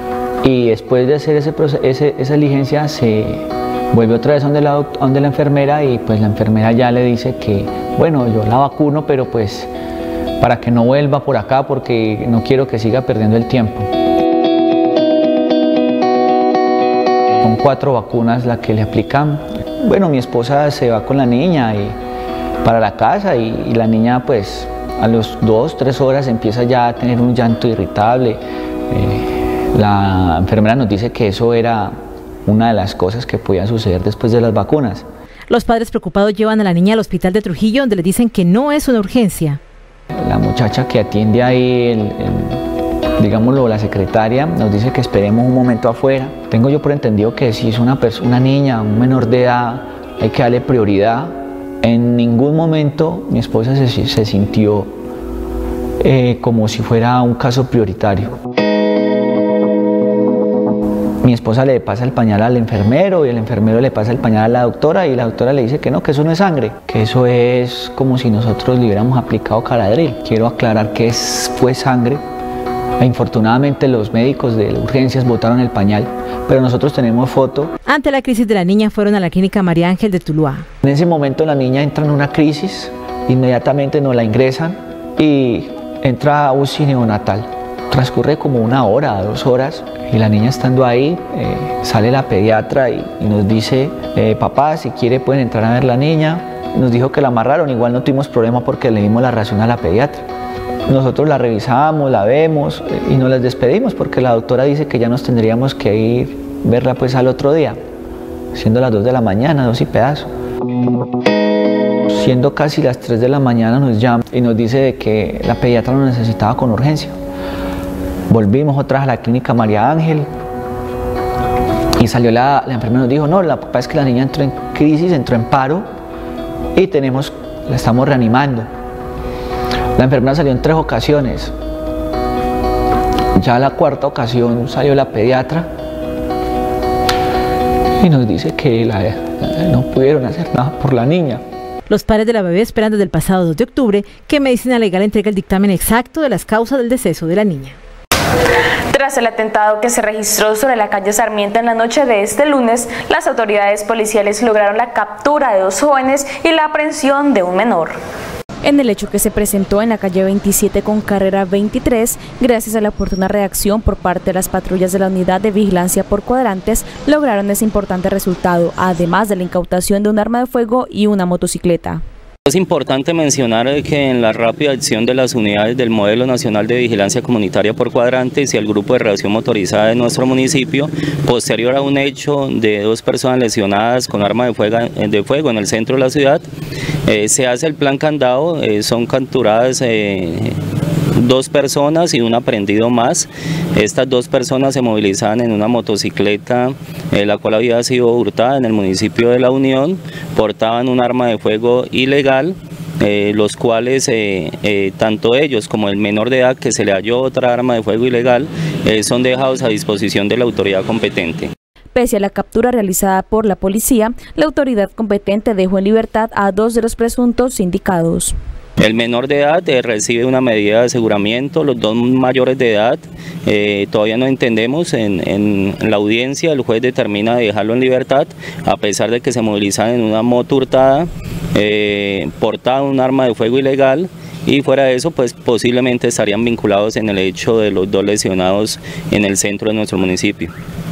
y después de hacer ese, esa diligencia se, Vuelve otra vez donde la, donde la enfermera y pues la enfermera ya le dice que, bueno, yo la vacuno, pero pues para que no vuelva por acá porque no quiero que siga perdiendo el tiempo. Son cuatro vacunas las que le aplican. Bueno, mi esposa se va con la niña y, para la casa y, la niña pues a los dos, tres horas empieza ya a tener un llanto irritable. Eh, la enfermera nos dice que eso era una de las cosas que podían suceder después de las vacunas. Los padres preocupados llevan a la niña al hospital de Trujillo donde le dicen que no es una urgencia. La muchacha que atiende ahí, digámoslo, la secretaria, nos dice que esperemos un momento afuera. Tengo yo por entendido que si es una, una niña, un menor de edad, hay que darle prioridad. En ningún momento mi esposa se, sintió eh, como si fuera un caso prioritario. Mi esposa le pasa el pañal al enfermero y el enfermero le pasa el pañal a la doctora y la doctora le dice que no, que eso no es sangre, que eso es como si nosotros le hubiéramos aplicado caladril. Quiero aclarar que es, fue sangre. Infortunadamente los médicos de urgencias botaron el pañal, pero nosotros tenemos foto. Ante la crisis de la niña fueron a la clínica María Ángel de Tuluá. En ese momento la niña entra en una crisis, inmediatamente nos la ingresan y entra a UCI neonatal. Transcurre como una hora, dos horas y la niña estando ahí, eh, sale la pediatra y, nos dice, eh, papá, si quiere pueden entrar a ver la niña. Nos dijo que la amarraron, igual no tuvimos problema porque le dimos la ración a la pediatra. Nosotros la revisamos, la vemos eh, y nos las despedimos porque la doctora dice que ya nos tendríamos que ir verla pues al otro día, siendo las 2 de la mañana, dos y pedazo. Siendo casi las 3 de la mañana nos llama y nos dice que la pediatra nos necesitaba con urgencia. Volvimos otra vez a la clínica María Ángel y salió la, la enfermera nos dijo, no, la papá es que la niña entró en crisis, entró en paro y tenemos, la estamos reanimando. La enfermera salió en tres ocasiones. Ya la cuarta ocasión salió la pediatra y nos dice que no pudieron hacer nada por la niña. Los padres de la bebé esperan desde el pasado 2 de octubre que Medicina Legal entregue el dictamen exacto de las causas del deceso de la niña. Tras el atentado que se registró sobre la calle Sarmiento en la noche de este lunes, las autoridades policiales lograron la captura de dos jóvenes y la aprehensión de un menor. en el hecho que se presentó en la calle 27 con carrera 23, gracias a la oportuna reacción por parte de las patrullas de la unidad de vigilancia por cuadrantes, lograron ese importante resultado, además de la incautación de un arma de fuego y una motocicleta. Es importante mencionar que en la rápida acción de las unidades del Modelo Nacional de Vigilancia Comunitaria por Cuadrantes y el Grupo de Reacción Motorizada de nuestro municipio, posterior a un hecho de dos personas lesionadas con arma de fuego, de fuego en el centro de la ciudad, eh, se hace el plan candado, eh, son capturadas eh, dos personas y un aprendido más. Estas dos personas se movilizaban en una motocicleta, eh, la cual había sido hurtada en el municipio de La Unión, portaban un arma de fuego ilegal. Eh, los cuales eh, tanto ellos como el menor de edad que se le halló otra arma de fuego ilegal son dejados a disposición de la autoridad competente. Pese a la captura realizada por la policía, la autoridad competente dejó en libertad a dos de los presuntos indicados. El menor de edad eh, recibe una medida de aseguramiento, los dos mayores de edad eh, todavía no entendemos, en, la audiencia el juez determina dejarlo en libertad a pesar de que se movilizan en una moto hurtada, eh, portada un arma de fuego ilegal y fuera de eso pues posiblemente estarían vinculados en el hecho de los dos lesionados en el centro de nuestro municipio.